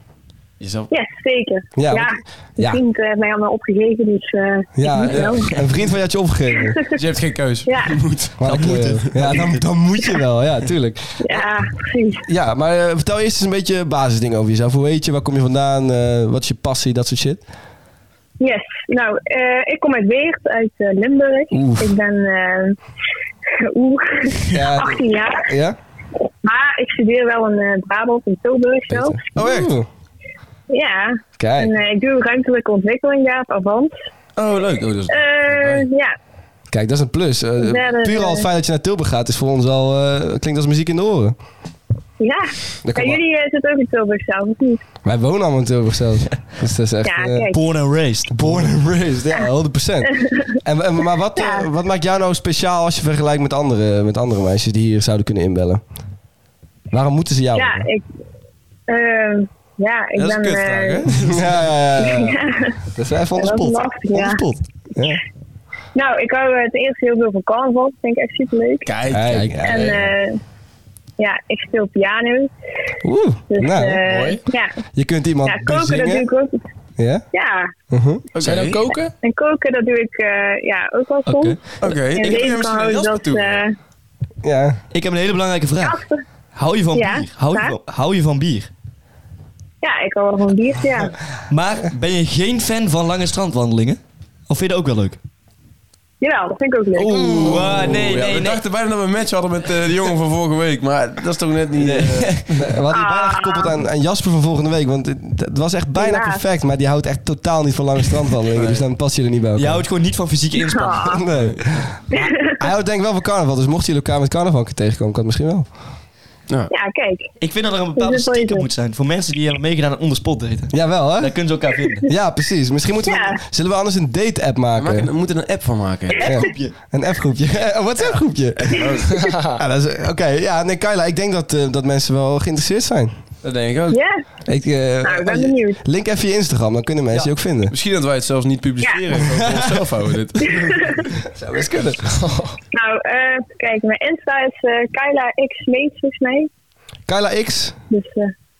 Jezelf... Ja, zeker. Ja, Ja, want- ja. mijn vriend eh, heeft mij allemaal opgegeven, dus eh, Ja, ik moet eh, wel. een vriend van je had je opgegeven. Dus je hebt geen keus. Ja. Je moet. Maar dan moet eh, eh, Ja, dan, dan moet je wel. Ja, tuurlijk. ja, precies. Ja, maar eh, vertel eerst eens een beetje basisdingen over jezelf. Hoe heet je? Waar kom je vandaan? eh, wat is je passie? Dat soort shit. Yes. Nou, eh, ik kom uit Weert, uit eh, Limburg. Oeh. Ik ben eh, oeh, Ja. 18 jaar. Ja? Maar ik studeer wel in eh, Brabant en Tilburg zelf. Oh, echt? Ja. En Kijk, eh, ik doe ruimtelijke ontwikkeling daar op Avant. Oh, leuk. Oh, dat is... Eh, ja, kijk, dat is een plus. Eh, Verder, puur al het eh, feit dat je naar Tilburg gaat is voor ons al... eh, klinkt als muziek in de oren. ja. Dat En kan wel. jullie eh, zitten ook in Tilburg zelf, of niet? Wij wonen allemaal in Tilburg zelfs. Dus dat is echt... Ja, eh, kijk. Born and raised. Born and raised, ja, 100%. en, en, maar wat, eh, Ja. wat maakt jou nou speciaal als je vergelijkt met andere, met andere meisjes die hier zouden kunnen inbellen? Waarom moeten ze jou? Ja, hebben? ik, eh, ja, ik Dat is een ben... kutvraag, eh, hè? ja, ja, ja, ja. Dat is even onder Ja, dat is spot. lastig, Onder ja. spot. Ja. Nou, ik hou eh, het eerst heel veel van carnaval. Dat vind ik echt superleuk. Kijk, Kijk, kijk. En eh, ja, ik speel piano. Oeh, Dus nou, eh, mooi. ja. je kunt iemand ja, koken dat doe bezingen. ik ook. Ja? Ja, Mhm. Oké. Zijn dan koken? en koken dat doe ik eh, ja, ook al soms. Oké. Oké. En Ik heb hier deze misschien kan een ook jasper dat... toe. eh, Ja. Ik heb een hele belangrijke vraag. achter- Hou je van Ja, bier? Hou je waar? van, hou je van bier? ja, ik hou wel van biertje, ja. Maar ben je geen fan van lange strandwandelingen? Of vind je dat ook wel leuk? Jawel, dat vind ik ook leuk. Oh. Oeh, ah, Oeh, nee, ja, nee, we nee. dachten bijna dat we een match hadden met eh, de jongen van vorige week. Maar dat is toch net niet... eh, We hadden je bijna Ah. gekoppeld aan, aan Jasper van volgende week. Want het, het was echt bijna Helaas. perfect. Maar die houdt echt totaal niet van lange strandwandelingen. Dus dan past je er niet bij Je elkaar. houdt gewoon niet van fysieke inspanning. Ah, Nee. Maar hij houdt denk ik wel van carnaval. Dus mochten jullie elkaar met carnaval een keer tegenkomen, kan het misschien wel. ja, kijk. Ik vind dat er een bepaalde Dus dat wil je stiekem doen. moet zijn. Voor mensen die hebben meegedaan aan onderspot daten. Jawel, hè? Daar kunnen ze elkaar vinden. Ja, precies. Misschien moeten we... Ja. Zullen we anders een date-app we maken- maken? we moeten een app van maken. Ja. Een F-groepje. Een WhatsApp-groepje. Ja, dat is- Oké, ja. Nee, Kyla, ik denk dat, eh, dat mensen wel geïnteresseerd zijn. Dat denk ik ook. Ja, Ik, eh, Nou, ik ben benieuwd. Link even je Instagram, dan kunnen mensen je ook vinden. Misschien dat wij het zelfs niet publiceren. Gewoon voor onszelf houden dit. Zou best kunnen. nou, eh, kijk, mijn Insta is eh Kyla X Smeets, volgens mij. Kyla X, Dus eh